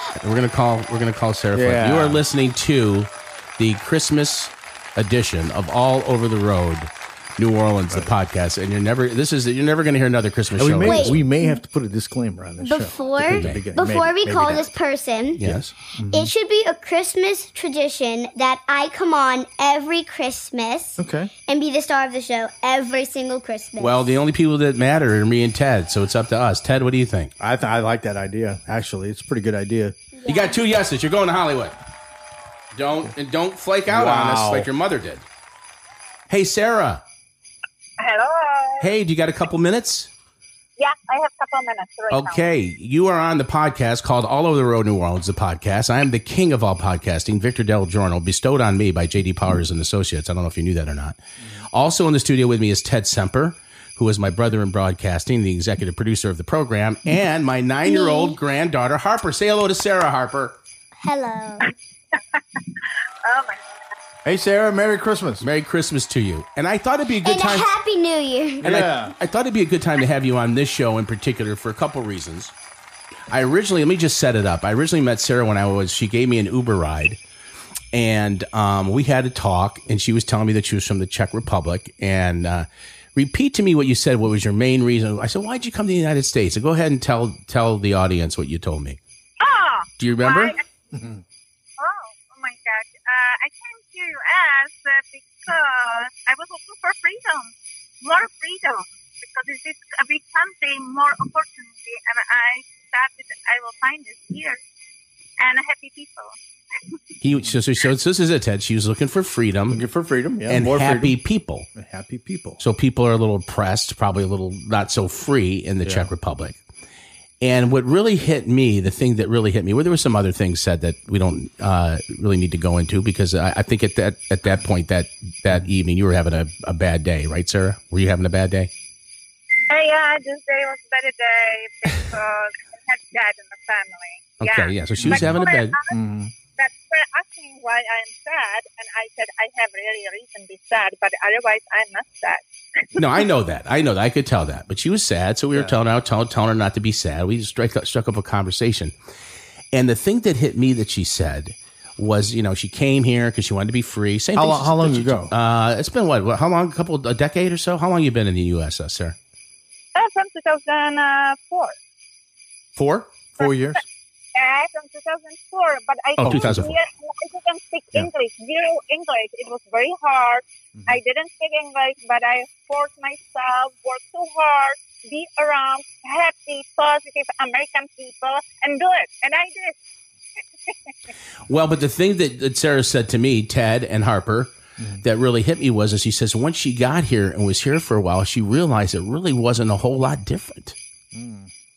And We're gonna call. We're gonna call Sarah. Flynn. Yeah. You are listening to the Christmas edition of All Over the Road, New Orleans, the podcast. And you're never. This is. You're never gonna hear another Christmas And we show. may Wait. we may have to put a disclaimer on this before show. at the beginning. before Maybe- we maybe call not. Mm-hmm. this person. Yes. It should be a Christmas tradition that I come on every Christmas Okay. and be the star of the show every single Christmas. Well, the only people that matter are me and Ted. So it's up to us. Ted, what do you think? I th- I like that idea. Actually, it's a pretty good idea. You got two yeses. You're going to Hollywood. Don't and don't flake out on Wow. us like your mother did. Hey, Sarah. Hello. Hey, do you got a couple minutes? Yeah, I have a couple of minutes right now. Okay, you are on the podcast called All Over the Road New Orleans, the podcast. I am the king of all podcasting, Victor Del Giorno, bestowed on me by JD Powers and Associates. I don't know if you knew that or not. Also in the studio with me is Ted Semper, who is my brother in broadcasting, the executive producer of the program, and my nine year old granddaughter, Harper. Say hello to Sarah Harper. hello. Oh my. Hey, Sarah, Merry Christmas. Merry Christmas to you. And I thought it'd be a good and time. a happy new year. And Yeah. I, I thought it'd be a good time to have you on this show in particular for a couple reasons. I originally, let me just set it up. I originally met Sarah when I was, she gave me an Uber ride and um, we had a talk and she was telling me that she was from the Czech Republic. And uh, repeat to me what you said. What was your main reason? I said, why'd you come to the United States? So go ahead and tell, tell the audience what you told me. Oh. Do you remember? Why- Oh, oh my gosh. Uh, I came to U.S. uh, because I was looking for freedom, more freedom, because this is a big country, more opportunity, and I thought that I will find this here and happy people. He, so, so, so this is it, Ted. She was looking for freedom Looking for freedom. Yeah, and more happy freedom. people. And happy people. So people are a little oppressed, probably a little not so free in the Czech Republic. And what really hit me, the thing that really hit me, well, there were some other things said that we don't uh, really need to go into because I, I think at that at that point that that evening you were having a, a bad day, right, Sarah? Were you having a bad day? Hey, yeah, this day was a better day because I had dad in the family. Okay, yeah. So she was But having a when bad. I- Mm-hmm. that were asking why I'm sad, and I said I have really a reason to be sad, but otherwise I'm not sad. No, I know that. I know that. I could tell that. But she was sad, so we were telling her, telling, telling her not to be sad. We just struck, up- struck up a conversation. And the thing that hit me that she said was, you know, she came here because she wanted to be free. Same How, thing lo- she- how long ago? Uh, it's been what? what- How long? A couple, a decade or so. How long you been in the U.S., uh, sir? Uh, from 2004. Four. Four years. Yeah, Uh, from 2004, but I Oh, came 2004. here and I didn't speak English, zero English. It was very hard. I didn't speak English, but I forced myself, worked so hard, be around happy, positive American people, and do it. And I did. Well, but the thing that, that Sarah said to me, Ted and Harper, Mm-hmm. that really hit me was, as she says, once she got here and was here for a while, she realized it really wasn't a whole lot different. uh,